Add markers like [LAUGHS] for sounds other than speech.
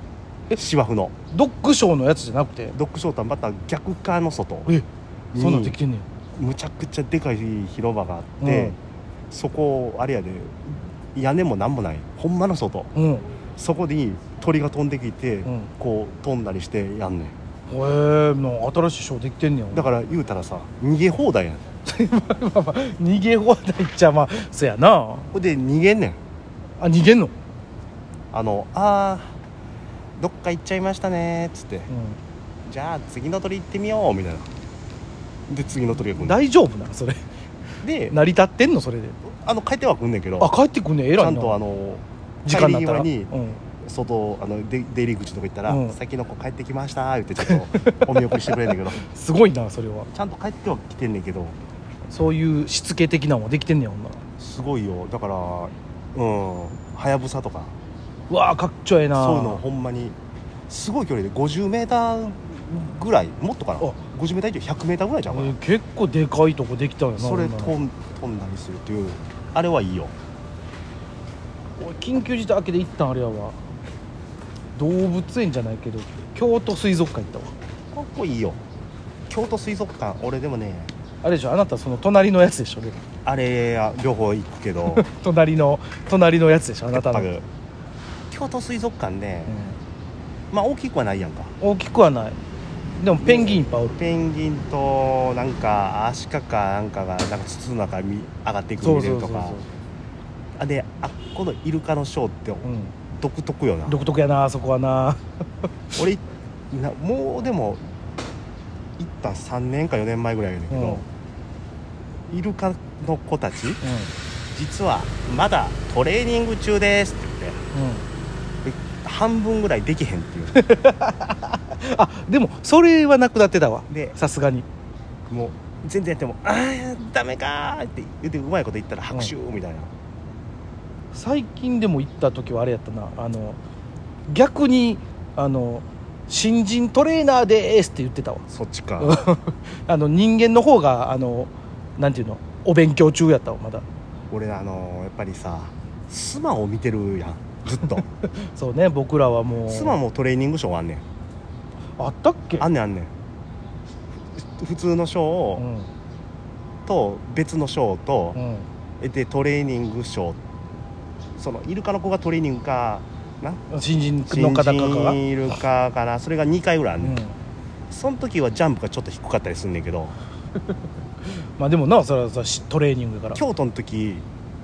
え芝生のドッグショーのやつじゃなくてドッグショーとはまた逆側の外えそんなんにできてんねんむちゃくちゃでかい広場があって、うんそこあれやで屋根もなんもないほんまの外うんへそこに鳥が飛んできて、うんこう飛んだりしてやんねえー、新しいショーできてんねんん [LAUGHS] だから言うたらさ逃げ放題やんまあまあ逃げ放題っちゃまあそやなほいで逃げんねんあ逃げんの、あのあーどっか行っちゃいましたねーっつってじゃあ次の鳥行ってみようみたいなで次の鳥がう来んん、ねん大丈夫なのそれで成り立ってんのそれであの帰っては来んねんけどあ帰ってくんねえちらゃいんなとあの時間になったら帰り際にうん外あの出出入り口とか行ったら、うん先の子帰ってきましたー言ってちょっとお見送りしてくれんねん [LAUGHS] けどすごいなそれはちゃんと帰っては来てんねんけどそういうしつけ的なのもできてんねやほんならすごいよだからうんはやぶさとかうわあかっちょええなそういうのほんまにすごい距離で50メーターぐらいもっとかなあ50メーター以上100メーターぐらいじゃんこえれー結構でかいとこできたよなそほれんなら飛ん飛んだりするっていうあれはいいよ俺緊急事態明けで一旦あれやわ動物園じゃないけど京都水族館行ったわかっこいいよ京都水族館俺でもねあれでしょあなたその隣のやつでしょでもあれや両方行くけど隣の隣のやつでし [LAUGHS] ょあなたの、多うん分京都水族館ね、まあ大きくはないやんか大きくはないでもペンギンいっぱいおる、ペンギンとなんかアシカかなんかがなんか筒の中に上がっていくのそう見れそるうそとうそうかあであっこのイルカのショーってうん独特よな、独特やなあそこはな俺なもうでも行った3年か4年前ぐらいやねんけど、イルカの子たちう実はまだトレーニング中です」って言ってで半分ぐらいできへんっ [LAUGHS] ていうあでもそれはなくなってたわでさすがにもう全然やっても「ああダメか」って言ってうまいこと言ったら拍手みたいな、最近でも行った時はあれやったなあの逆にあの新人トレーナーでーすって言ってたわそっちか [LAUGHS] あの人間の方があのなんていうのお勉強中やったわまだ俺あのーやっぱりさスマを見てるやんずっとそうね僕らはも [LAUGHS] うスマもトレーニングショーあんねんあったっけあんねんあんねんふ普通のシうョーんと別のショーとう、んえでトレーニングショーそのイルカの子がトレーニングかな新人の新方々が、う人イルカかなそれが2回ぐらいあんねん、ん、その時はジャンプがちょっと低かったりすんねんけどまあでもなそれはさしトレーニングやから京都の時